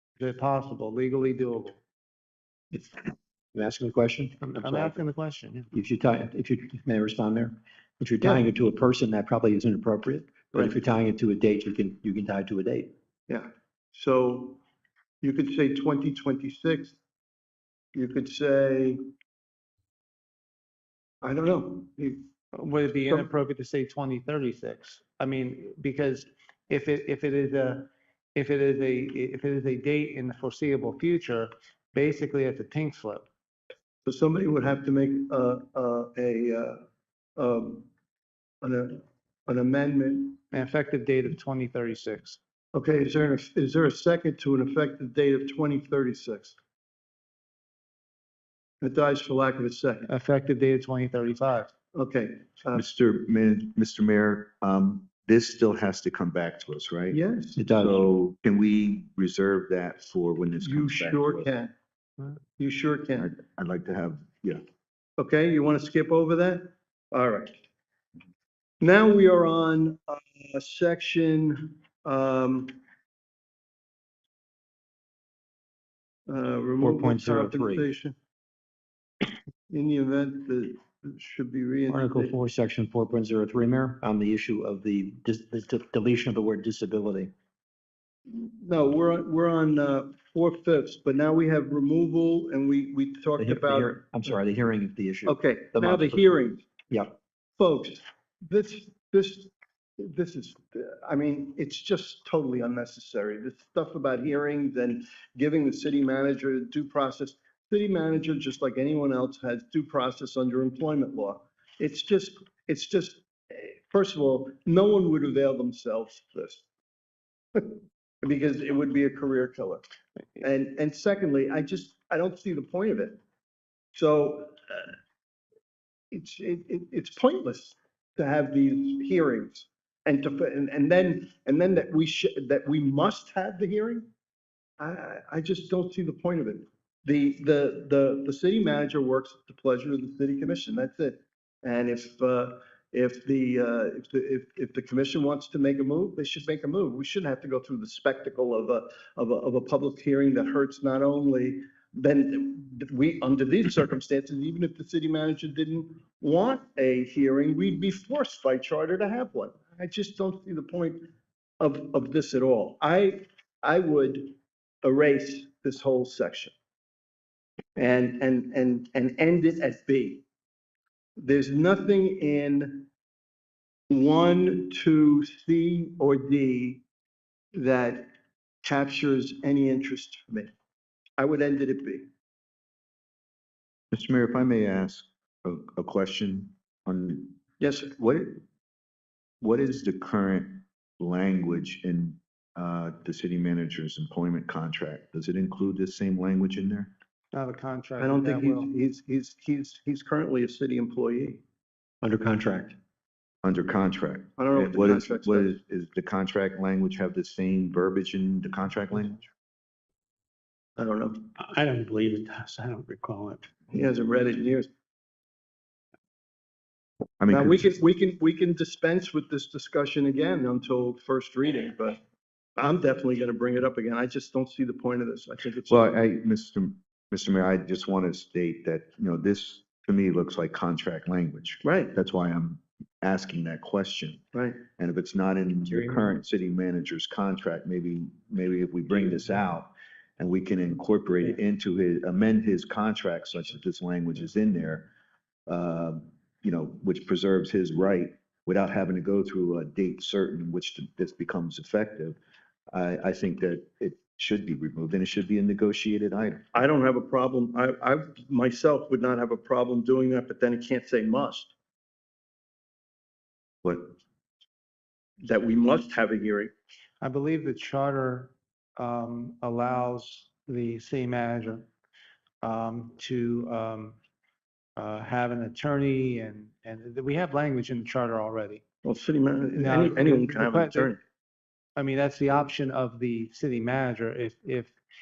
Is it possible, legally doable? You asking a question? I'm I'm I'm sorry. asking the question, yeah. If you tie, if you, may I respond there? If you're Yeah. tying it to a person, that probably isn't appropriate. But Right. if you're tying it to a date, you can, you can tie it to a date. So you could say twenty twenty-six. You could say, I don't know. You- Would it be Some- inappropriate to say twenty thirty-six? I mean, because if it, if it is a, if it is a, if it is a date in the foreseeable future, basically it's a pink slip. So somebody would have to make a, a, a, uh, um, an, an amendment. An effective date of twenty thirty-six. Okay, is there, an is there a second to an effective date of twenty thirty-six? It dies for lack of a second. Effective date of twenty thirty-five. Okay, uh, Mr. Min, Mr. Mayor, um, this still has to come back to us, right? yes, It does. So can we reserve that for when this you comes back? to sure us? can. You sure can. I'd like to have, yeah. Okay, you want to skip over that? All right. Now we are on uh, section. um, uh, removal 4.03. compensation. In the event that it should be Article reinstated. four, section four point zero three, Mayor, on the issue of the dis- the de- deletion of the word disability. No, we're, on- we're on uh, four fifths, but now we have removal and we, we The talked he- the about. hear- I'm sorry, the hearing of the issue. Okay, The now the modification. hearing. Yeah. Folks, this, this, this is, I mean, it's just totally unnecessary. This stuff about hearings and giving the city manager due process. City manager, just like anyone else, has due process under employment law. It's just, it's just, eh, first of all, no one would avail themselves of this. Because it would be a career killer. And, and secondly, I just, I don't see the point of it. So uh, it's, it, it- it's pointless to have these hearings and to, put- and, and then, and then that we should, that we must have the hearing? I, I, I just don't see the point of it. The, the, the, the city manager works at the pleasure of the city commission, that's it. And if, uh, if the, uh, if, the- if, if the commission wants to make a move, they should make a move. We shouldn't have to go through the spectacle of a, of a, of a public hearing that hurts not only then we, under these circumstances, even if the city manager didn't want a hearing, we'd be forced by charter to have one. I just don't see the point of, of this at all. I, I would erase this whole section and, and, and, and end it at B. There's nothing in one, two, C, or D that captures any interest for me. I would end it at B. Mr. Mayor, if I may ask a, a question on Yes, sir. what, what is the current language in, uh, the city manager's employment contract? Does it include this same language in there? Not a contract. I don't that think will- he's, he's, he's, he's, he's currently a city employee. Under contract. Under contract? I don't know And what the What is, contract what says. is, is the contract language have the same verbiage in the contract language? I don't know. I don't believe it does. I don't recall it. He hasn't read it in years. I mean, Now, we can, we can, we can dispense with this discussion again until first reading, but I'm definitely gonna bring it up again. I just don't see the point of this. I think it's. Well, I, Mr. Mr. Mayor, I just want to state that, you know, this to me looks like contract language. Right, That's why I'm asking that question. right. And if it's not in your current city manager's contract, maybe, maybe if we bring this out and we can incorporate it into his, amend his contract such that this language is in there, uh, you know, which preserves his right without having to go through a date certain in which this becomes effective. I, I think that it should be removed and it should be a negotiated item. I don't have a problem. I, I myself would not have a problem doing that, but then it can't say must, But that we must have a hearing. I believe the charter um, allows the city manager um, to um, uh, have an attorney and, and th- we have language in the charter already. Well, city man, No, any- the- anyone can the have an que- the- attorney. I mean, that's the option of the city manager if, if,